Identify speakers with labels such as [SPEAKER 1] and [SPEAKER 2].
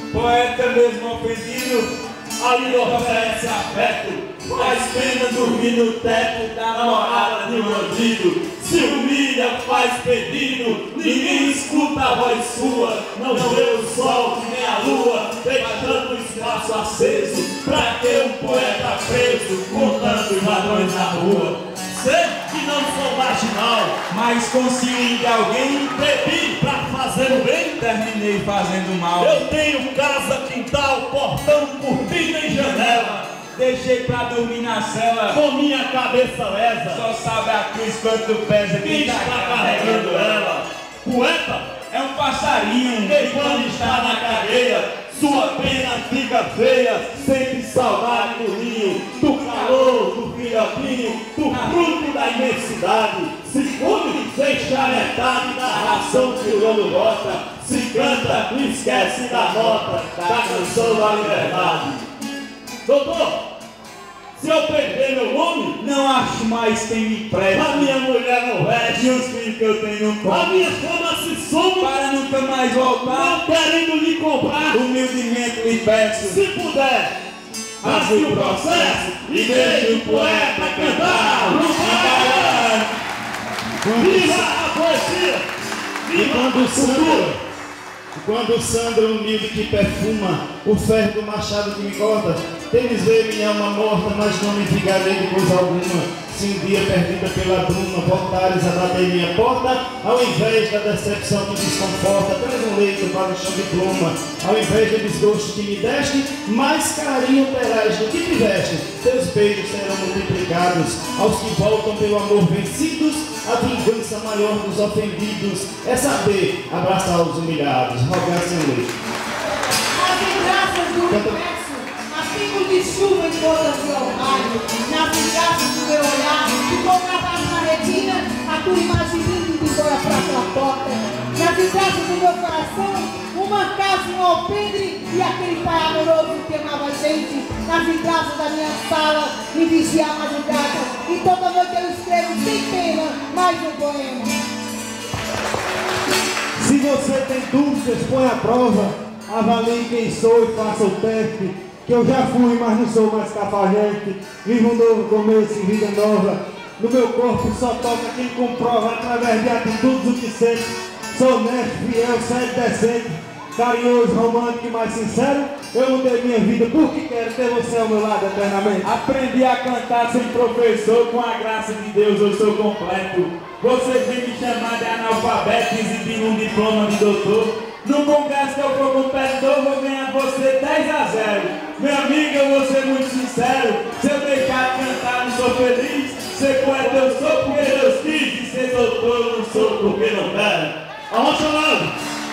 [SPEAKER 1] Poeta mesmo ofendido, ali oferece afeto, faz pena dormir no teto da namorada de bandido. Se humilha, faz pedido, ninguém a voz sua, não vê o sol nem a lua, deixando o espaço aceso, pra que um poeta preso, com tantos ladrões na rua. Sei que não sou marginal,
[SPEAKER 2] Mas consciente de alguém,
[SPEAKER 1] bebi pra fazer o bem,
[SPEAKER 2] terminei fazendo mal.
[SPEAKER 1] eu tenho casa, quintal, portão, cortina e janela.
[SPEAKER 2] Deixei pra dormir na cela.
[SPEAKER 1] Com minha cabeça lesa,
[SPEAKER 2] Só sabe a cruz quanto pesa
[SPEAKER 1] quem está carregando ela? Poeta,
[SPEAKER 2] É um passarinho
[SPEAKER 1] que quando está na cadeia, sua pena fica feia, sente saudade do ninho, do calor, do filhotinho, do fruto da imensidade. Se come, deixa a metade da ração que o lobo gosta, se canta esquece da nota da canção da liberdade. Doutor, se eu perder meu nome,
[SPEAKER 2] Não acho mais quem me presta.
[SPEAKER 1] a minha mulher não
[SPEAKER 2] E
[SPEAKER 1] veste,
[SPEAKER 2] os filhos que eu tenho não
[SPEAKER 1] a minha fama soma,
[SPEAKER 2] Para nunca mais voltar,
[SPEAKER 1] não querendo lhe comprar.
[SPEAKER 2] humildemente lhe peço.
[SPEAKER 1] Se puder, rasgue o processo e deixe o poeta cantar. Vai! Viva a poesia!
[SPEAKER 3] E
[SPEAKER 1] Viva
[SPEAKER 3] quando
[SPEAKER 1] a cultura!
[SPEAKER 3] Quando Sandra humilde que perfuma o ferro do machado que me corta, eles veem minha alma morta, mas não me vingarei de coisa alguma. Se um dia perdida pela bruma voltares a bater minha porta, ao invés da decepção que desconforta, traz um leito para o chão de pluma. Ao invés do desgosto que me deste, mais carinho terás do que tiveste. Teus beijos serão multiplicados aos que voltam pelo amor vencidos. A vingança maior dos ofendidos é saber abraçar os humilhados. Rogar sem lei.
[SPEAKER 4] Nas graças do universo, a pingo de chuva em gotas de orvalho, nas graças do meu olhar, tua imagem linda de fora pra tua porta. Nas graças do meu coração, uma casa, um alpendre e aquele pai amoroso que amava a gente. Nas graças da minha sala, me vigia a madrugada. E toda noite eu escrevo sem pena mais um poema.
[SPEAKER 5] Se você tem dúvidas, põe à prova. Avalie quem sou e faça o teste. Que eu já fui, mas não sou mais cafajeste. Vivo um novo começo e vida nova. No meu corpo só toca quem comprova através de atitudes o que sente. Sou honesto, fiel, sério, decente. Carinhoso, romântico e mais sincero. Eu mudei minha vida porque quero ter você ao meu lado eternamente.
[SPEAKER 2] Aprendi a cantar sem professor, com a graça de Deus eu sou completo. Você vem me chamar de analfabeto, exibindo um diploma de doutor. No congresso que eu for competidor, vou ganhar você 10 a 0. Meu amigo, eu vou ser muito sincero. Se eu deixar de cantar, não sou